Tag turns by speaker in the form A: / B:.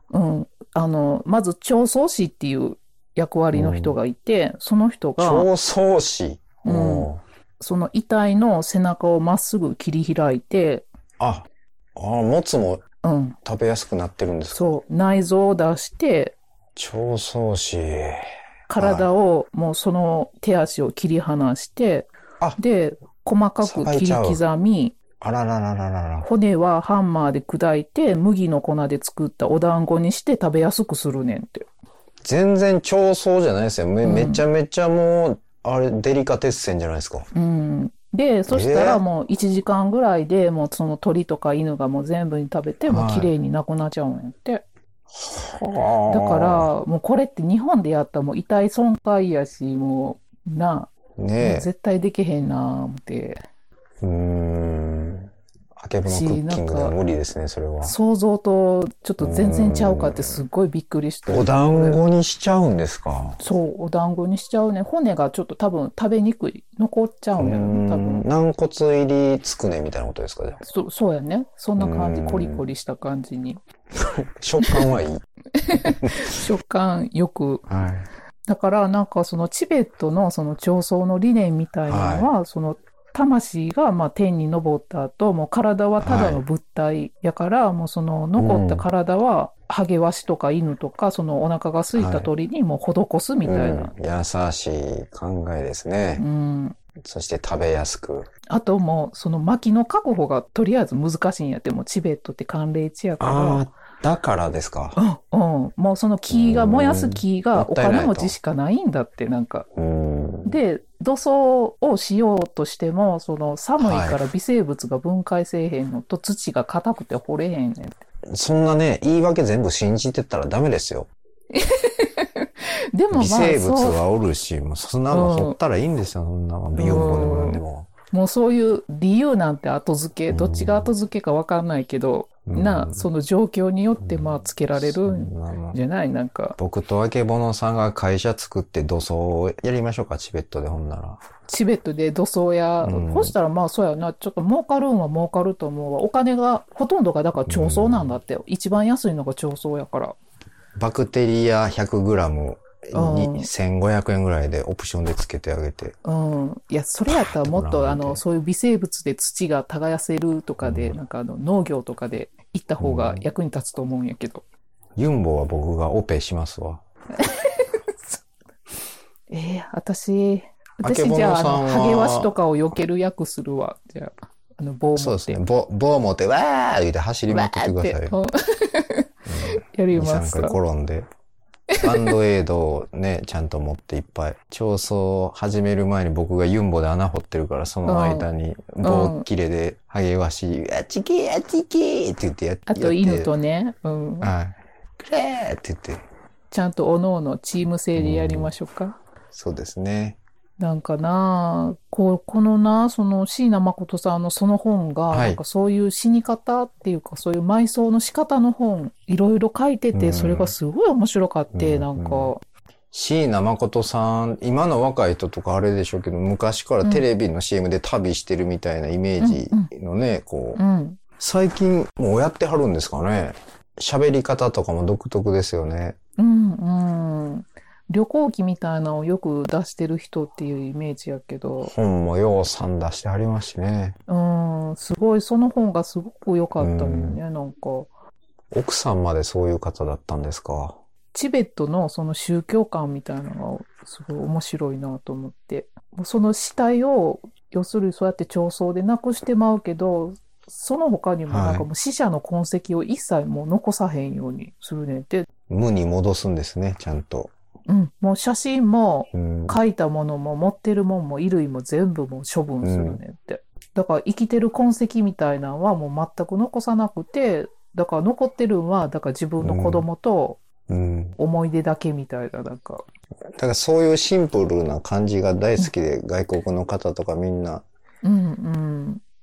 A: うん。あの、まず、調創師っていう役割の人がいて、その人が、
B: 超相師。
A: うん
B: おー
A: その遺体の背中をまっすぐ切り開いて、
B: あ、あー、もつも
A: うん。
B: 食べやすくなってるんですか
A: そう、内臓を出して、
B: 超相師。
A: 体をもうその手足を切り離して
B: あ、
A: で、細かく切り刻み、
B: あらららららら。
A: 骨はハンマーで砕いて、麦の粉で作ったお団子にして食べやすくするねんって。
B: 全然超相じゃないですよ。め、
A: うん
B: めちゃめちゃもう、あれ、デリカテッセンじゃないですか。
A: うん。で、そした
B: え
A: ら
B: ー
A: もう1時間ぐらいでもうその鳥とか犬がもう全部に食べて、もう
B: はい
A: 綺麗になくなっちゃうんやって。
B: だか
A: だから、、もうこれって日本でやったらもう遺体損壊やし、もう、な、
B: ねえ。
A: 絶対できへんな思って、
B: うーん。あけぼのクッキングでは無理ですね、それは。
A: 想像とちょっと全然ちゃうかってすっごいびっくりして。
B: お団子にしちゃうんですか。
A: そう、お団子にしちゃうね。骨がちょっと多分食べにくい。残っちゃ
B: うー
A: うんやろ、多
B: ん
A: 分。
B: 軟骨入りつくねみたいなことですか、じゃあ
A: そそうやね。そんな感じ、
B: うん
A: コリコリした感じに。
B: 食感はいい。
A: 食感よく
B: はい。
A: だからなんかそのチベットのその調僧の理念みたいなのは、その魂がまあ天に昇った後、もう体はただの物体やから、もうその残った体は、ハゲワシとか犬とか、そのお腹が空いた鳥にもう施すみたいな。
B: うん優しい考えですね
A: う。ん。
B: そして食べやすく。
A: あともう、その薪の確保がとりあえず難しいんやって、もうチベットって寒冷地やから。
B: ああ、だからですか。
A: うん。もうその木が、
B: うん
A: 燃やす木
B: も
A: が
B: っ
A: お
B: たいないと
A: 金持ちしかないんだって、なんか。
B: うーん。
A: で、土葬をしようとしても、その寒いから微生物が分解せえへんのと、土が硬くて掘れへんねんって。
B: そんなね、言い訳全部信じてたらダメですよ。
A: でもまあ、
B: 微生物
A: そう、
B: はおるし、もうそんなの掘ったらいいんですよ、そんなの。美容法でも何でも。
A: もうそういう理由なんて後付け、
B: うん
A: どっちが後付けかわかんないけど、
B: うん
A: なあ、その状況によってまあつけられる
B: そ
A: ん
B: んなの
A: じゃないなんか、
B: 僕とあけぼのさんが会社作って土葬をやりましょうか、チベットでほんなら。
A: チベットで土葬や、
B: うん
A: そしたらまあそうやな、ちょっと儲かるんは儲かると思うわ。お金が、ほとんどがだから調層なんだって。一番安いのが調層やから。
B: バクテリア 100g
A: うん
B: に1500円ぐらいでオプションでつけてあげて。
A: うん。いや、それやったらもっ
B: パッと
A: と、
B: な
A: あ
B: んて
A: の、そういう微生物で土が耕せるとかで、
B: うん
A: なんかあの、農業とかで行った方が役に立つと思うんやけど。
B: ユンボは僕がオペしますわ。
A: えー、私、
B: あけ
A: 私
B: ぼの
A: じ
B: さ
A: ゃ
B: んは
A: あ、あのハゲワシとかを避ける役するわ。じゃあ、あの、棒持って。
B: そうですね。ぼ棒持って、わー言って走りまくってください。
A: わーってうんやり
B: 2、
A: ま
B: 3
A: す
B: 回。転んで。バンドエイドをね、ちゃんと持っていっぱい。調査を始める前に僕がユンボで穴掘ってるから、その間に棒切れで、ハゲワシ、あっちけーあっちけーって言ってやって。
A: あと、犬とね、うん。
B: はい。くれーって言って。
A: ちゃんと、おのおのチーム制でやりましょうか。
B: そうですね。
A: なんかなあこう、このな、その椎名誠さんのその本が、
B: はい
A: なんかそういう死に方っていうか、そういう埋葬の仕方の本、いろいろ書いて
B: う
A: て、
B: ん
A: それがすごい面白かって、
B: うん
A: なんか、
B: 椎名誠さん、今の若い人とかあれでしょうけど、昔からテレビの CM で旅してるみたいなイメージのね、こう
A: う、ん。
B: 最近もうやってはるんですかね。喋り方とかも独特ですよね。
A: うん、うん。旅行記みたいなのをよく出してる人っていうイメージやけど、
B: 本もようさん出してありますしね。
A: うん、すごい、その本がすごく良かったのよね、なんか。
B: 奥さんまでそういう方だったんですか。
A: チベットのその宗教観みたいなのがすごい面白いなと思って。もうその死体を、要するにそうやって調層でなくしてまうけど、その他にもなん
B: はい
A: かもう死者の痕跡を一切もう残さへんようにするねんって。
B: 無に戻すんですね、ちゃんと。
A: うん。もう写真も
B: うん
A: 書いたものも持ってるもんも衣類も全部もう処分するねんって。だから生きてる痕跡みたいなのはもう全く残さなくて、だから残ってるんは、だから自分の子供と
B: うん。
A: 思い出だけみたいな、なんか。
B: だからそういうシンプルな感じが大好きで、外国の方とかみんな、
A: うんうん。